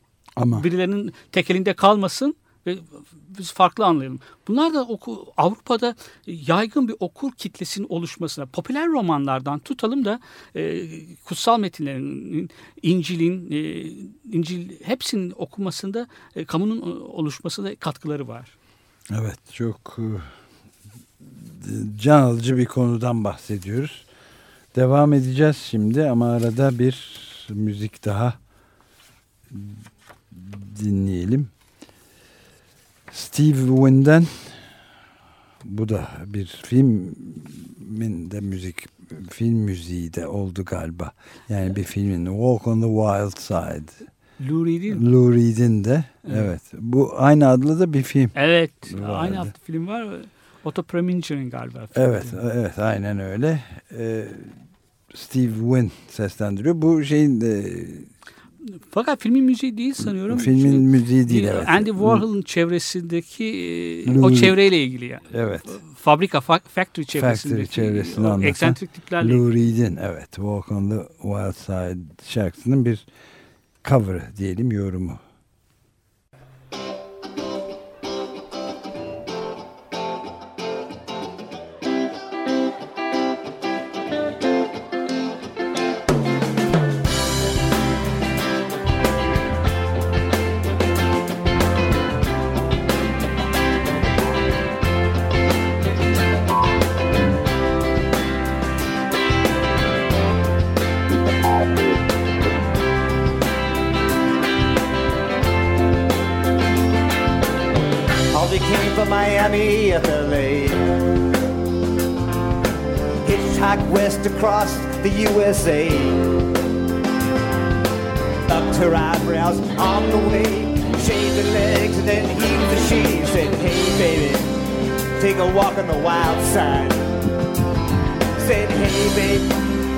Ama Birilerinin tekelinde kalmasın ve biz farklı anlayalım. Bunlar da oku, Avrupa'da yaygın bir okur kitlesinin oluşmasına, popüler romanlardan tutalım da e, kutsal metinlerin, İncil'in, e, İncil hepsinin okunmasında e, kamunun oluşmasına katkıları var. evet çok e, can alıcı bir konudan bahsediyoruz. Devam edeceğiz şimdi ama arada bir müzik daha dinleyelim. Steve Win'den bu da bir filmin de müzik film müziği de oldu galiba. Yani bir filmin Walk on the Wild Side. Lou Reed'in Lou Reed'in de Evet. evet. Bu aynı adlı da bir film. Evet, Vardı. aynı adlı film var. Otto Preminger'in galiba. Evet, evet aynen öyle. Ee, Steve Wynn seslendiriyor. Bu şeyin de Fakat filmin müziği değil sanıyorum. filmin Şey- müziği değil evet. Andy Warhol'un çevresindeki e, Louis- o çevreyle ilgili yani. Evet. Fabrika, fa- factory çevresindeki çevresini o anlatan tiplerle Lou Reed'in evet Walk on the Wild Side şarkısının bir cover'ı diyelim yorumu. Miami, FLA. Hitchhiked west across the USA. Upped her eyebrows on the way. Shaved her legs and then heaved the she Said, hey baby, take a walk on the wild side. Said, hey baby,